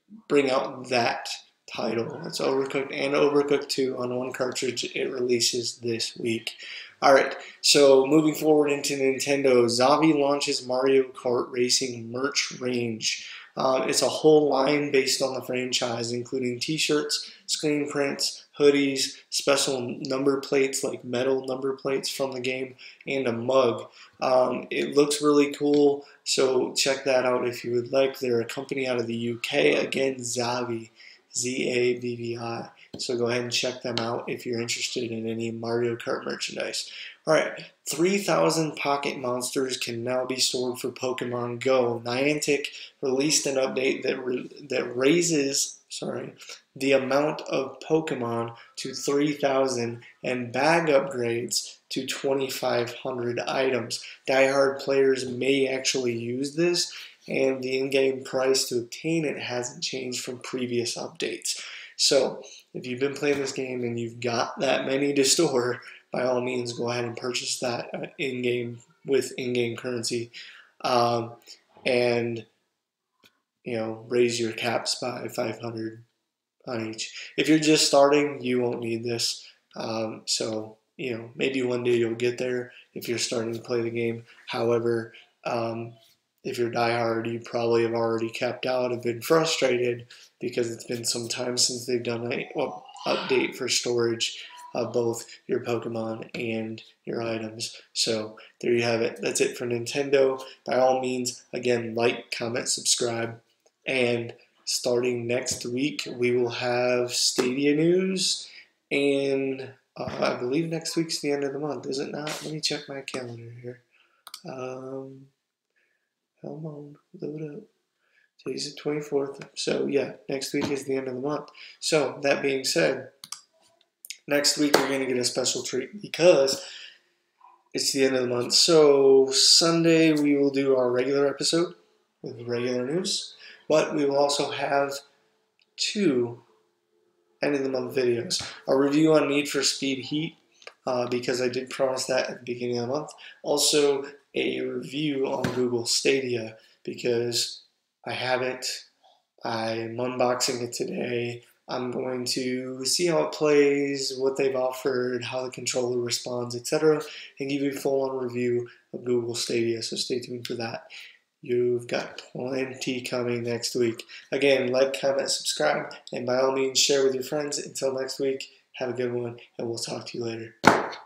bring out that title. It's Overcooked and Overcooked 2 on one cartridge. It releases this week. Alright, so moving forward into Nintendo, Zavvi launches Mario Kart Racing merch range. Um, it's a whole line based on the franchise, including t-shirts, screen prints, hoodies, special number plates like metal number plates from the game, and a mug. Um, it looks really cool, so check that out if you would like. They're a company out of the UK, again, Zavvi, Z-A-V-V-I. So go ahead and check them out if you're interested in any Mario Kart merchandise. Alright, 3,000 pocket monsters can now be stored for Pokemon Go. Niantic released an update that, that raises sorry, the amount of Pokemon to 3,000 and bag upgrades to 2,500 items. Die-hard players may actually use this and the in-game price to obtain it hasn't changed from previous updates. So if you've been playing this game and you've got that many to store, by all means go ahead and purchase that uh, in-game with in-game currency, um, and you know raise your caps by 500 on each. If you're just starting, you won't need this. Um, so you know maybe one day you'll get there if you're starting to play the game. However, um, if you're diehard, you probably have already capped out, have been frustrated because it's been some time since they've done an update for storage of both your Pokemon and your items. So there you have it. That's it for Nintendo. By all means, again, like, comment, subscribe, and starting next week, we will have Stadia news, and uh, I believe next week's the end of the month, is it not? Let me check my calendar here. Um, come on, load up. Today's the 24th. So, yeah, next week is the end of the month. So, that being said, next week we're going to get a special treat because it's the end of the month. So, Sunday we will do our regular episode with regular news, but we will also have two end of the month videos a review on Need for Speed Heat. Uh, because I did promise that at the beginning of the month. Also, a review on Google Stadia because I have it. I'm unboxing it today. I'm going to see how it plays, what they've offered, how the controller responds, etc., and give you a full on review of Google Stadia. So stay tuned for that. You've got plenty coming next week. Again, like, comment, subscribe, and by all means, share with your friends. Until next week, have a good one, and we'll talk to you later.